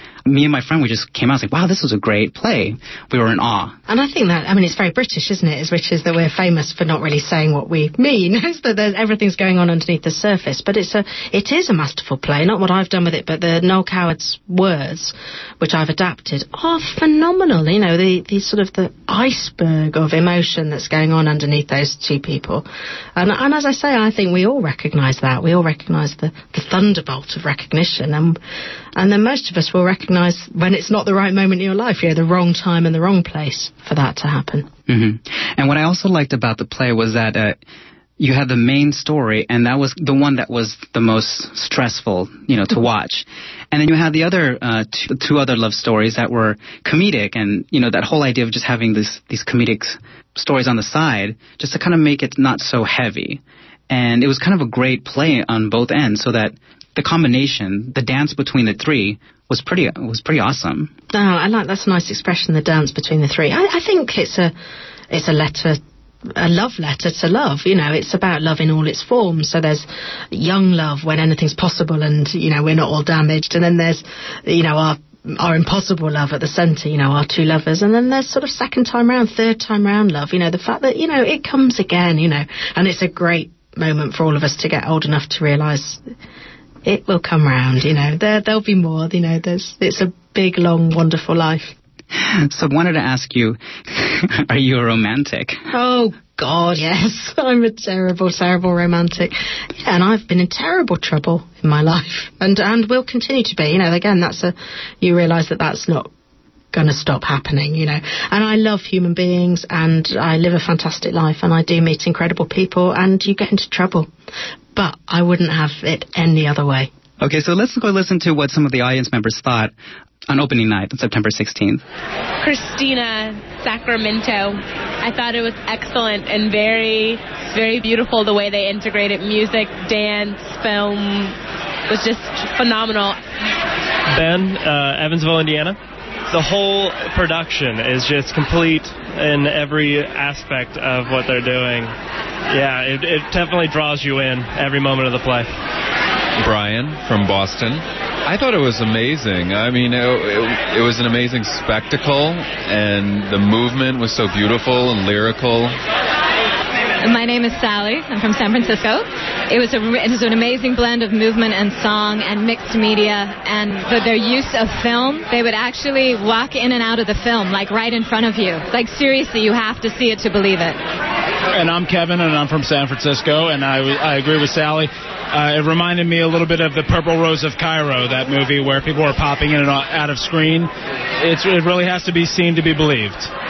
me and my friend we just came out and said, "Wow, this was a great play." We were in awe. And I think that, I mean, it's very British, isn't it? As rich as that we're famous for not really saying what we mean. It's that everything's going on underneath the surface. But it's a, it is a masterful play. Not what I've done with it, but the Noel Coward's words, which I've adapted, are phenomenal. You know, the, the sort of the iceberg of emotion that's going on underneath those two people. And, and as I say, I think we all recognise that. We all recognise the, the thunderbolt of recognition. And, and then most of us will recognise when it's not the right moment in your life, you know, the wrong time and the wrong place for that to happen. hmm And what I also liked about the play was that uh, you had the main story, and that was the one that was the most stressful, you know, to watch. And then you had the other uh, two, two other love stories that were comedic, and you know that whole idea of just having this these comedic stories on the side, just to kind of make it not so heavy. And it was kind of a great play on both ends, so that the combination, the dance between the three, was pretty was pretty awesome. No, I like that's a nice expression. The dance between the three. I, I think it's a it's a letter. A love letter to love, you know, it's about love in all its forms. So there's young love when anything's possible and, you know, we're not all damaged. And then there's, you know, our our impossible love at the centre, you know, our two lovers, and then there's sort of second time round, third time round love, you know, the fact that, you know, it comes again, you know, and it's a great moment for all of us to get old enough to realise it will come round, you know, there, there'll be more, you know, there's, it's a big, long, wonderful life. So I wanted to ask you, are you a romantic? Oh God, yes. I'm a terrible, terrible romantic. Yeah, and I've been in terrible trouble in my life, and and will continue to be. You know, again, that's a you realise that that's not going to stop happening. You know, and I love human beings, and I live a fantastic life, and I do meet incredible people, and you get into trouble, but I wouldn't have it any other way. Okay, so let's go listen to what some of the audience members thought on opening night on September 16th. Christina Sacramento. I thought it was excellent and very, very beautiful the way they integrated music, dance, film. It was just phenomenal. Ben, uh, Evansville, Indiana. The whole production is just complete in every aspect of what they're doing. Yeah, it, it definitely draws you in every moment of the play. Brian from Boston. I thought it was amazing. I mean, it, it, it, was an amazing spectacle, and the movement was so beautiful and lyrical. My name is Sally. I'm from San Francisco. It was, a, it was an amazing blend of movement and song and mixed media, and the, their use of film. They would actually walk in and out of the film, like right in front of you. Like seriously, you have to see it to believe it. And I'm Kevin, and I'm from San Francisco, and I, I agree with Sally. Uh, it reminded me a little bit of the Purple Rose of Cairo, that movie where people were popping in and out of screen. It's, it really has to be seen to be believed.